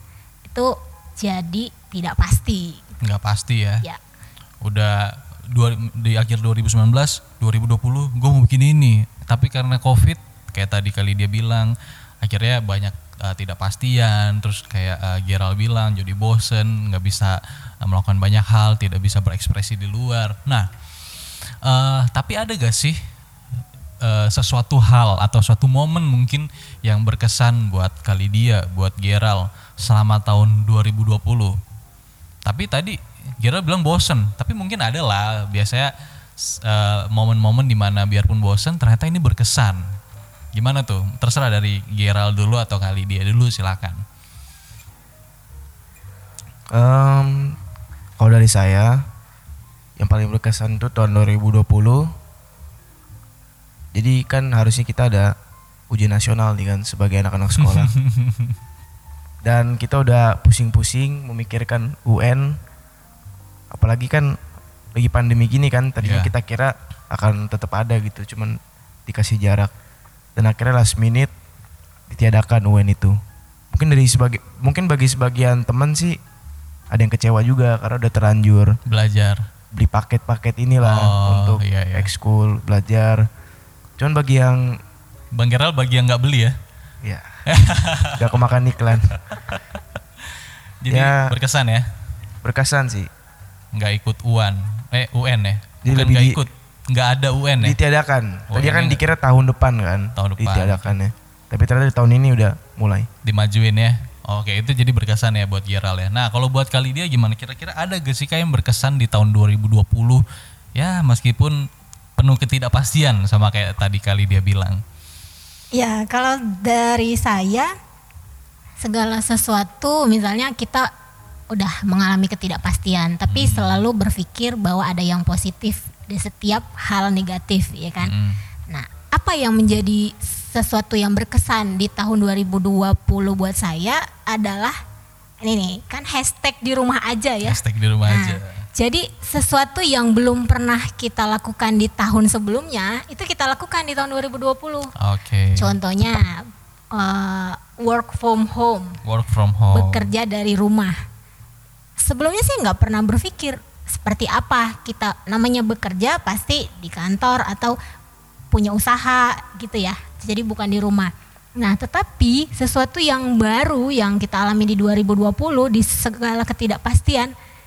itu jadi tidak pasti. Nggak pasti ya. Ya. Udah dua, di akhir 2019, 2020 gue mau bikin ini. Tapi karena Covid kayak tadi kali dia bilang akhirnya banyak uh, tidak pastian terus kayak uh, Gerald bilang jadi bosen nggak bisa uh, melakukan banyak hal tidak bisa berekspresi di luar. Nah uh, tapi ada gak sih uh, sesuatu hal atau suatu momen mungkin yang berkesan buat kali dia buat Gerald selama tahun 2020 tapi tadi Gerald bilang bosen tapi mungkin ada lah biasanya s- eh, momen-momen di mana biarpun bosen ternyata ini berkesan gimana tuh? Terserah dari Gerald dulu atau kali dia dulu silakan. Em, kalau dari saya yang paling berkesan itu tahun 2020 jadi kan harusnya kita ada ujian nasional nih kan sebagai anak-anak sekolah. Dan kita udah pusing-pusing memikirkan UN apalagi kan lagi pandemi gini kan tadinya Iya. kita kira akan tetap ada gitu cuman dikasih jarak dan akhirnya last minute ditiadakan UN itu mungkin dari sebagai mungkin bagi sebagian teman sih ada yang kecewa juga karena udah terlanjur Belajar. beli paket-paket inilah Oh, untuk iya, iya. ekskul belajar cuman bagi yang Bang Geral bagi yang nggak beli ya. ya gak kemakan iklan Jadi Ya. berkesan ya. berkesan sih Nggak ikut UN. Eh UN ya. Jadi Bukan lebih nggak di- ikut. Nggak ada UN ya. ditiadakan Oh, tadi yang kan ini- dikira tahun depan kan Tahun depan. ditiadakannya tapi ternyata di tahun ini udah mulai dimajuin ya. Oke, itu jadi berkesan ya buat Geral ya. Nah, kalau buat kali dia gimana? Kira-kira ada gak sih kayak yang berkesan di tahun 2020? Ya, meskipun penuh ketidakpastian sama kayak tadi kali dia bilang. Ya, kalau dari saya segala sesuatu misalnya kita udah mengalami ketidakpastian, tapi selalu berpikir bahwa ada yang positif di setiap hal negatif, ya kan? Mm. Nah, apa yang menjadi sesuatu yang berkesan di tahun 2020 buat saya adalah ini nih, kan hashtag di rumah aja ya. Hashtag di rumah Nah, aja. Jadi sesuatu yang belum pernah kita lakukan di tahun sebelumnya itu kita lakukan di tahun 2020. Oke. Contohnya eh, work from home, Work from home. bekerja dari rumah. Sebelumnya sih nggak pernah berpikir seperti apa kita namanya bekerja pasti di kantor atau punya usaha gitu ya. Jadi bukan di rumah. Nah, tetapi sesuatu yang baru yang kita alami di 2020 di segala ketidakpastian